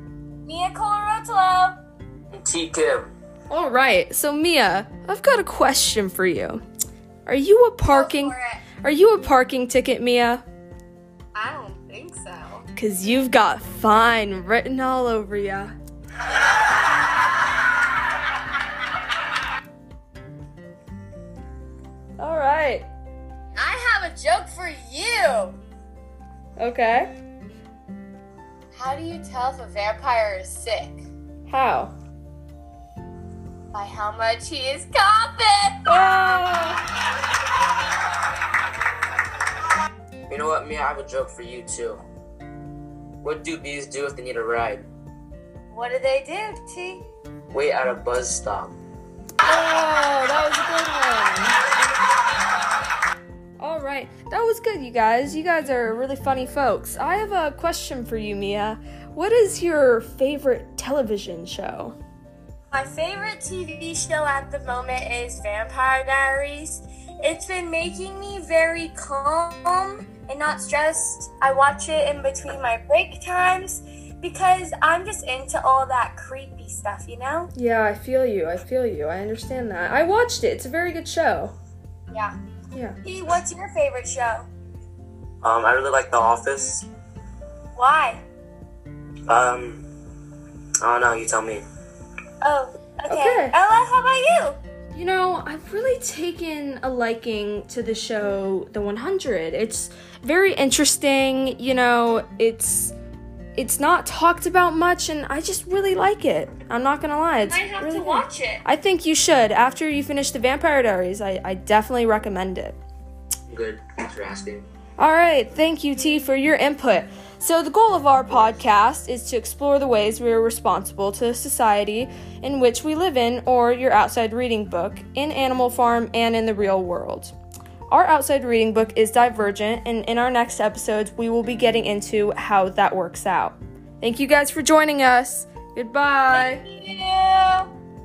Mia Colorotolo. and T Kim. Alright, so Mia, I've got a question for you. Are you a parking. Go for it. Are you a parking ticket, Mia? I don't think so. Cause you've got fine written all over ya. Alright, I have a joke for you. okay. How do you tell if a vampire is sick? How? By how much he is coughing. Ah. You know what, Mia? I have a joke for you too. What do bees do if they need a ride? What do they do, T? Wait at a buzz stop. Oh, that was a good one. All right, that was good, you guys. You guys are really funny folks. I have a question for you, Mia. What is your favorite television show? My favorite TV show at the moment is Vampire Diaries. It's been making me very calm and not stressed. I watch it in between my break times because I'm just into all that creepy stuff, you know? Yeah, I feel you. I feel you. I understand that. I watched it. It's a very good show. Yeah. Yeah. T, what's your favorite show? Um, I really like The Office. Why? Um, I don't know. You tell me. Oh, okay. Okay. Ella, how about you? You know, I've really taken a liking to the show The 100. It's very interesting, you know, it's it's not talked about much and I just really like it. I'm not going to lie. It's really good. it. I think you should after you finish The Vampire Diaries. I, I definitely recommend it. Good. Thanks for asking. All right, thank you, T, for your input. So, the goal of our podcast is to explore the ways we are responsible to the society in which we live in or your outside reading book in Animal Farm and in the real world. Our outside reading book is Divergent, and in our next episodes, we will be getting into how that works out. Thank you guys for joining us. Goodbye. Yeah.